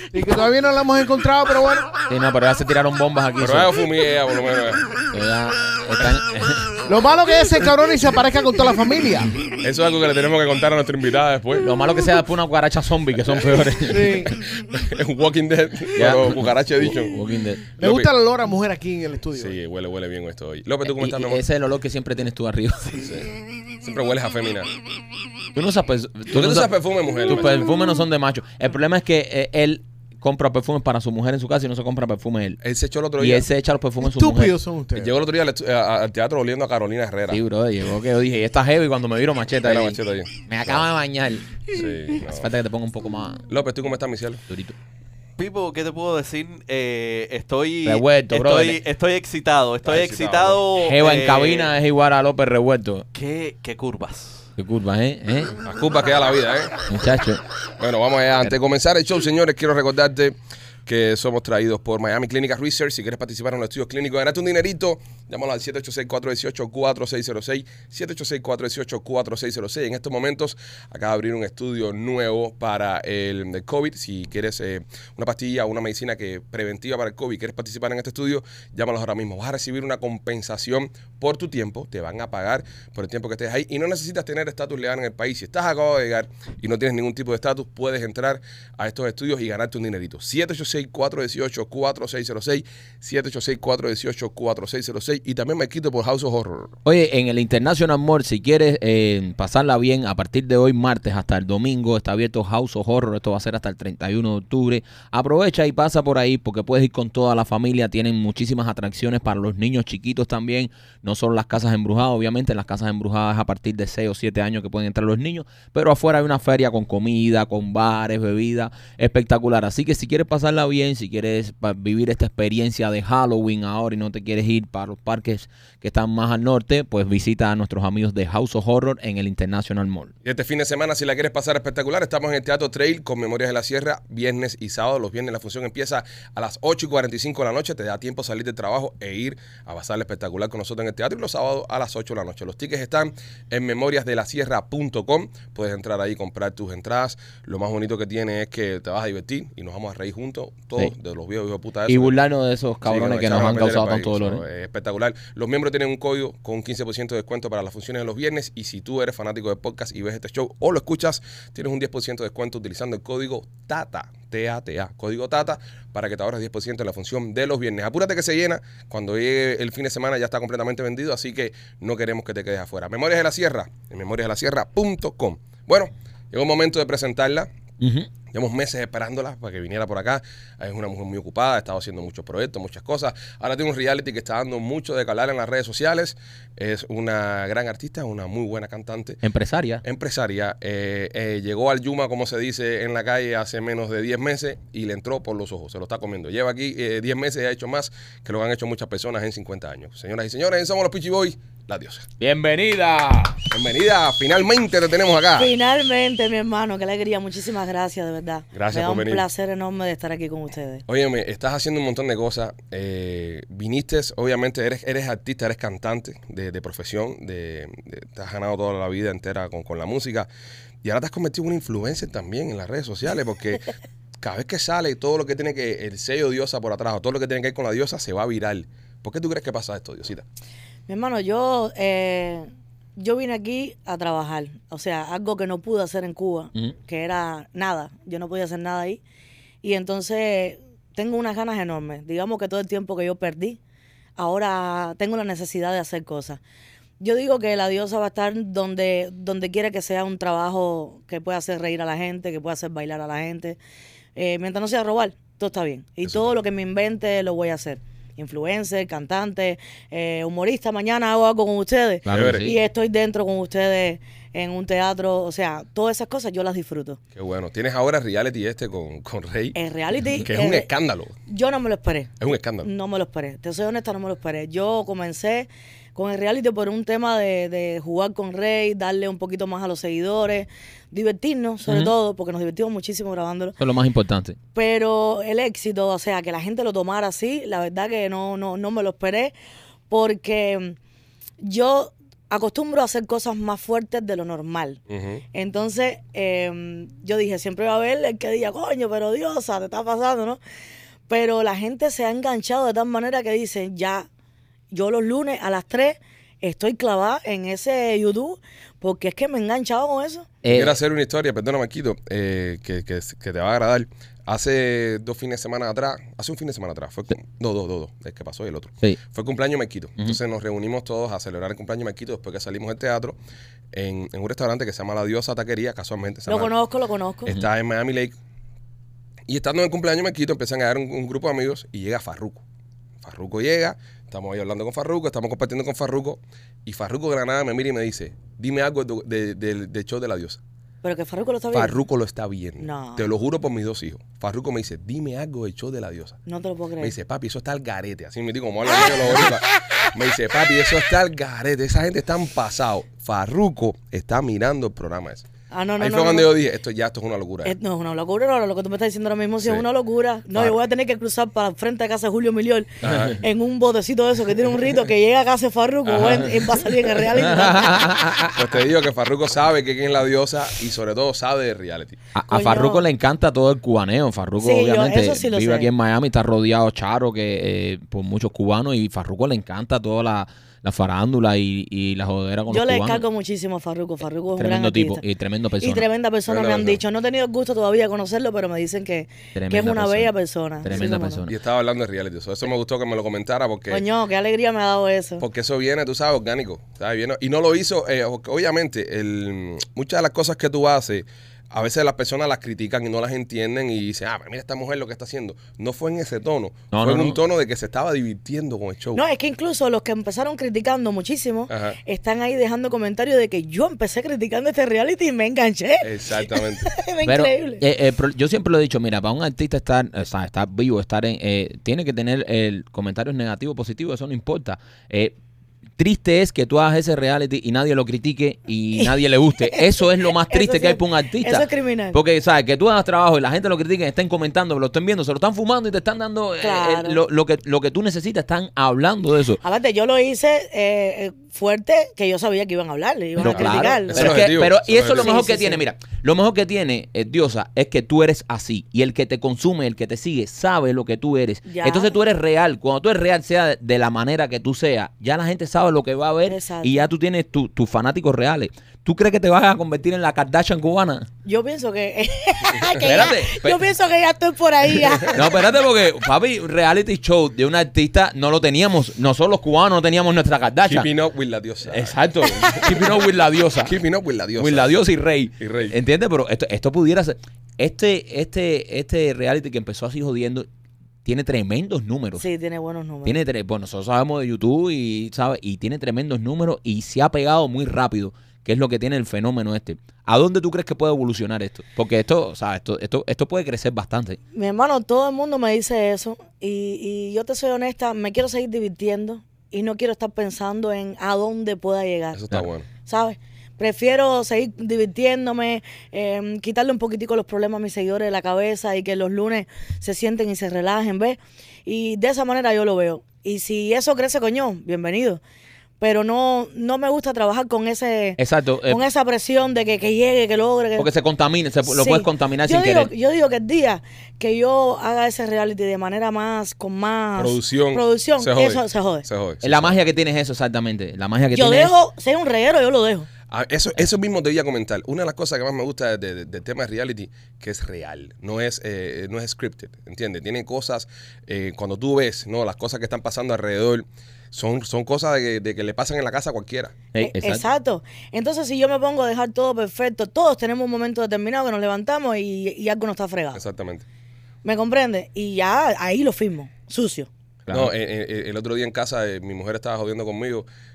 Y que todavía no la hemos encontrado, pero bueno. Sí, no, pero ya se tiraron bombas aquí. Pero ya fumé por lo menos. ya están- Lo malo que es ese cabrón y se aparezca con toda la familia. Eso es algo que le tenemos que contar a nuestra invitada después. lo malo que sea después una cucaracha zombie, que son peores. Sí. es un Walking Dead, Ya. pero cucaracha edition. Walking Dead. Me gusta el olor a mujer aquí en el estudio. Sí, huele, huele bien esto hoy. López, ¿tú cómo estás, y mi amor? ese es el olor que siempre tienes tú arriba. Siempre hueles a fémina. Tú no usas, pers- ¿Tú no usas perfume, mujer? tus perfumes no son de macho. El problema es que eh, él compra perfumes para su mujer en su casa y no se compra perfume él. Él se echó el otro Y día. él se echa los perfumes en su mujer. Estúpidos son ustedes. Llegó el otro día al, estu- a- al teatro oliendo a Carolina Herrera. Sí, bro, llegó que yo dije, y está heavy cuando me viro macheta Era ahí. Machete ahí. Me acaba de bañar. Sí, no. Hace falta que te ponga un poco más López, ¿tú cómo estás, mi cielo? durito. Pipo, ¿qué te puedo decir? Eh, estoy, Revuelto, estoy, brother. estoy excitado, estoy excitado. excitado. Jeva en eh, cabina es igual a López revuelto. ¿Qué, qué curvas? Qué curva, ¿eh? ¿Eh? Las culpas que da la vida, ¿eh? Muchacho. Bueno, vamos allá. Antes de comenzar el show, señores, quiero recordarte que somos traídos por Miami Clinical Research. Si quieres participar en los estudios clínicos, ganarte un dinerito, llámalo al 786-418-4606. 786-418-4606. En estos momentos acaba de abrir un estudio nuevo para el, COVID. Si quieres eh, una pastilla o una medicina que preventiva para el COVID, quieres participar en este estudio, llámalos ahora mismo. Vas a recibir una compensación por tu tiempo. Te van a pagar por el tiempo que estés ahí y no necesitas tener estatus legal en el país. Si estás acabado de llegar y no tienes ningún tipo de estatus, puedes entrar a estos estudios y ganarte un dinerito. 786-418-4606. 786-418-4606. Y también me quito por House of Horror. Oye, en el International Mall, si quieres eh, pasarla bien, a partir de hoy, martes hasta el domingo, está abierto House of Horror. Esto va a ser hasta el 31 de octubre. Aprovecha y pasa por ahí porque puedes ir con toda la familia. Tienen muchísimas atracciones para los niños chiquitos también. No solo las casas embrujadas, obviamente, las casas embrujadas a partir de 6 o 7 años que pueden entrar los niños. Pero afuera hay una feria con comida, con bares, bebida, espectacular. Así que si quieres pasarla bien, si quieres vivir esta experiencia de Halloween ahora y no te quieres ir para parques que están más al norte, pues visita a nuestros amigos de House of Horror en el International Mall. Y este fin de semana, si la quieres pasar espectacular, estamos en el Teatro Trail con Memorias de la Sierra, viernes y sábado. Los viernes la función empieza a las 8 y 45 de la noche. Te da tiempo salir del trabajo e ir a pasar espectacular con nosotros en el teatro. Y los sábados a las 8 de la noche. Los tickets están en memoriasdelasierra.com. Puedes entrar ahí y comprar tus entradas. Lo más bonito que tiene es que te vas a divertir y nos vamos a reír juntos, todos, Sí. de los viejos hijos de puta. Y esos. burlarnos de esos Sí, cabrones que nos han causado tanto dolor. Eso, ¿eh? es espectacular. Los miembros tienen un código con 15% de descuento para las funciones de los viernes. Y si tú eres fanático de podcast y ves este show o lo escuchas, tienes un 10% de descuento utilizando el código TATA. T-A-T-A. Código TATA para que te ahorres 10% en la función de los viernes. Apúrate que se llena. Cuando llegue el fin de semana ya está completamente vendido. Así que no queremos que te quedes afuera. Memorias de la Sierra. En memoriasdelasierra.com. Bueno, llegó el momento de presentarla. Llevamos meses esperándola para que viniera por acá. Es una mujer muy ocupada, ha estado haciendo muchos proyectos, muchas cosas. Ahora tiene un reality que está dando mucho de calar en las redes sociales. Es una gran artista, una muy buena cantante. Empresaria. Empresaria, eh, eh, llegó al Yuma, como se dice en la calle, hace menos de 10 meses y le entró por los ojos, se lo está comiendo. Lleva aquí eh, 10 meses y ha hecho más que lo que han hecho muchas personas en 50 años. Señoras y señores, somos los Pichi Boys, la diosa. Bienvenida. Bienvenida, finalmente te tenemos acá. Finalmente, mi hermano, qué alegría. Muchísimas gracias, de verdad. Gracias Me da por un venir. placer enorme de estar aquí con ustedes. Óyeme, estás haciendo un montón de cosas. Eh, viniste, obviamente, eres, eres artista, eres cantante de, de profesión, de, de- te has ganado toda la vida entera con, con la música. Y ahora te has convertido en una influencer también en las redes sociales, porque cada vez que sale todo lo que tiene que, el sello diosa por atrás, o todo lo que tiene que ver con la diosa, se va viral. ¿Por qué tú crees que pasa esto, Diosita? Mi hermano, yo, eh, yo vine aquí a trabajar. O sea, algo que no pude hacer en Cuba, que era nada. Yo no podía hacer nada ahí. Y entonces tengo unas ganas enormes. Digamos que todo el tiempo que yo perdí, ahora tengo la necesidad de hacer cosas. Yo digo que la diosa va a estar donde, donde quiera que sea un trabajo que pueda hacer reír a la gente, que pueda hacer bailar a la gente. Eh, mientras no sea robar, todo está bien. Y todo lo que me invente lo voy a hacer. Influencer, cantante, eh, humorista. Mañana hago algo con ustedes. Claro sí. Y estoy dentro con ustedes en un teatro. O sea, todas esas cosas yo las disfruto. Qué bueno. Tienes ahora reality este con, con Rey, El reality. que es un escándalo. Yo no me lo esperé. Es un escándalo. No me lo esperé. Te soy honesta, no me lo esperé. Yo comencé con el reality por un tema de, de jugar con Rey, darle un poquito más a los seguidores, divertirnos sobre todo, porque nos divertimos muchísimo grabándolo. Eso es lo más importante. Pero el éxito, o sea, que la gente lo tomara así, la verdad que no, no, no me lo esperé, porque yo acostumbro a hacer cosas más fuertes de lo normal. Entonces, eh, yo dije, siempre va a haber el que diga, coño, pero diosa, te está pasando, ¿no? Pero la gente se ha enganchado de tal manera que dicen, ya, yo los lunes a las 3 estoy clavada en ese YouTube porque es que me he enganchado con eso. Eh, Quiero hacer una historia, perdona, Marquito, eh, que, que, que te va a agradar. Hace dos fines de semana atrás, hace un fin de semana atrás, fue cum- no, dos, dos, dos, el que pasó y el otro. Sí. Fue el cumpleaños Marquito. Entonces nos reunimos todos a celebrar el cumpleaños de Marquito después que salimos del teatro en, en un restaurante que se llama La Diosa Taquería, casualmente. se Lo llama- conozco, lo conozco. Está en Miami Lake. Y estando en el cumpleaños de Marquito, empiezan a dar un, un grupo de amigos y llega Farruco. Farruco llega, estamos ahí hablando con Farruco, estamos compartiendo con Farruco. Y Farruco de la nada me mira y me dice, dime algo de- de- del- del show de la diosa. Pero que Farruko lo está viendo. Farruco lo está viendo. No. Te lo juro por mis dos hijos. Farruco me dice, dime algo del show de la diosa. No te lo puedo creer. Me dice, papi, eso está al garete. Así me digo, como boricuas. Me dice, papi, eso está al garete. Esa gente está pasado. Farruco está mirando el programa ese. Ah, no, no, Ahí no. fue no, cuando no. yo dije, esto ya, esto es una locura. Eh, no, es una locura, no, lo que tú me estás diciendo ahora mismo sí, Sí. es una locura. No, yo voy a tener que cruzar para frente a casa de Julio Miliol Ajá. en un botecito de eso que tiene un rito que llega a casa de Farruko y va a salir en el reality. Pues te digo que Farruko sabe que quién es la diosa y sobre todo sabe de reality. A, a. Farruko le encanta todo el cubaneo. Farruko, Sí, yo obviamente, eso sí vive sé. aquí en Miami, está rodeado charo que eh, por muchos cubanos y Farruko le encanta toda la, la farándula y, y la jodera con Yo los le cubanos. descargo muchísimo a Farruko. Farruko es un gran Tremendo tipo artista. y tremendo persona. Y tremenda persona Tremenda me han persona. dicho. No he tenido el gusto todavía de conocerlo, pero me dicen que, que es Tremenda una persona. bella persona. Tremenda persona. Y estaba hablando de reality. Eso, eso me gustó que me lo comentara porque, Coño, qué alegría me ha dado eso. porque eso viene, tú sabes, orgánico. ¿sabes? Viene- y no lo hizo, eh, obviamente, el, muchas de las cosas que tú haces, a veces las personas las critican y no las entienden y dicen, ah, mira esta mujer lo que está haciendo. No fue en ese tono. No, fue no, en un no. tono de que se estaba divirtiendo con el show. No, es que incluso los que empezaron criticando muchísimo Ajá. están ahí dejando comentarios de que yo empecé criticando este reality y me enganché. Exactamente. es Pero increíble. eh, eh, yo siempre lo he dicho, mira, para un artista estar, o sea, estar vivo, estar en, eh, tiene que tener el comentarios negativos, positivos, eso no importa. Eh, triste es que tú hagas ese reality y nadie lo critique y nadie le guste. Eso es lo más triste que hay para un artista. eso es criminal. Porque, ¿sabes? Que tú hagas trabajo y la gente lo critique, estén comentando, lo estén viendo, se lo están fumando y te están dando eh, Claro. eh, lo, lo que, lo que tú necesitas, están hablando de eso. Aparte, yo lo hice eh, eh, fuerte, que yo sabía que iban a hablar, le iban Pero a criticar. claro, pero, es que- pero- y es eso es lo mejor Sí, que sí, tiene, sí. mira, lo mejor que tiene, eh, Diosa, es que tú eres así y el que te consume, el que te sigue, sabe lo que tú eres. Ya. Entonces tú eres real. Cuando tú eres real, sea de, de la manera que tú seas, ya la gente sabe lo que va a ver Exacto. y ya tú tienes tu- tus fanáticos reales. ¿Tú crees que te vas a convertir en la Kardashian cubana? Yo pienso que, que Espérate, ya- yo pienso que ya estoy por ahí ya. No, espérate, porque, papi, reality show de un artista no lo teníamos. Nosotros los cubanos no teníamos nuestra Kardashian. Keeping up with la diosa. Exacto. Keeping up with la diosa. Keeping up with la diosa. With la diosa y rey. Y rey. ¿Entiendes? Pero esto, esto pudiera ser. Este, este, este reality que empezó así jodiendo tiene tremendos números. Sí, tiene buenos números. Tiene tre- bueno, nosotros sabemos de YouTube y sabe y tiene tremendos números y se ha pegado muy rápido, que es lo que tiene el fenómeno este. ¿A dónde tú crees que puede evolucionar esto? Porque esto, sabes, esto, esto, esto puede crecer bastante. Mi hermano, todo el mundo me dice eso y, y yo te soy honesta, me quiero seguir divirtiendo y no quiero estar pensando en a dónde pueda llegar, Eso está bueno. ¿sabes? Prefiero seguir divirtiéndome, eh, quitarle un poquitico los problemas a mis seguidores de la cabeza y que los lunes se sienten y se relajen, ¿ves? Y de esa manera yo lo veo. Y si eso crece, coño, bienvenido. Pero no, no me gusta trabajar con ese Exacto. eh, con esa presión de que, que llegue, que logre. Que... porque se contamine, se, lo Sí. puedes contaminar yo sin digo, querer. Yo digo que el día que yo haga ese reality de manera más, con más Producción. producción, Se jode. eso se jode. Se jode. sí, la magia que tienes eso, exactamente. La magia que Yo dejo, si hay un reguero, yo lo dejo. Ah, eso, eso mismo te iba a comentar. Una de las cosas que más me gusta de- de- del tema de reality, que es real, no es, eh, no es scripted, ¿entiendes? Tiene cosas, eh, cuando tú ves, ¿no? Las cosas que están pasando alrededor, son, son cosas de que, de que le pasan en la casa a cualquiera. Eh, exacto. Exacto. Entonces, si yo me pongo a dejar todo perfecto, todos tenemos un momento determinado que nos levantamos y, y algo no está fregado. Exactamente. ¿Me comprende? Y ya ahí lo firmo, sucio. Claro. No, eh, eh, el otro día en casa eh, mi mujer estaba jodiendo conmigo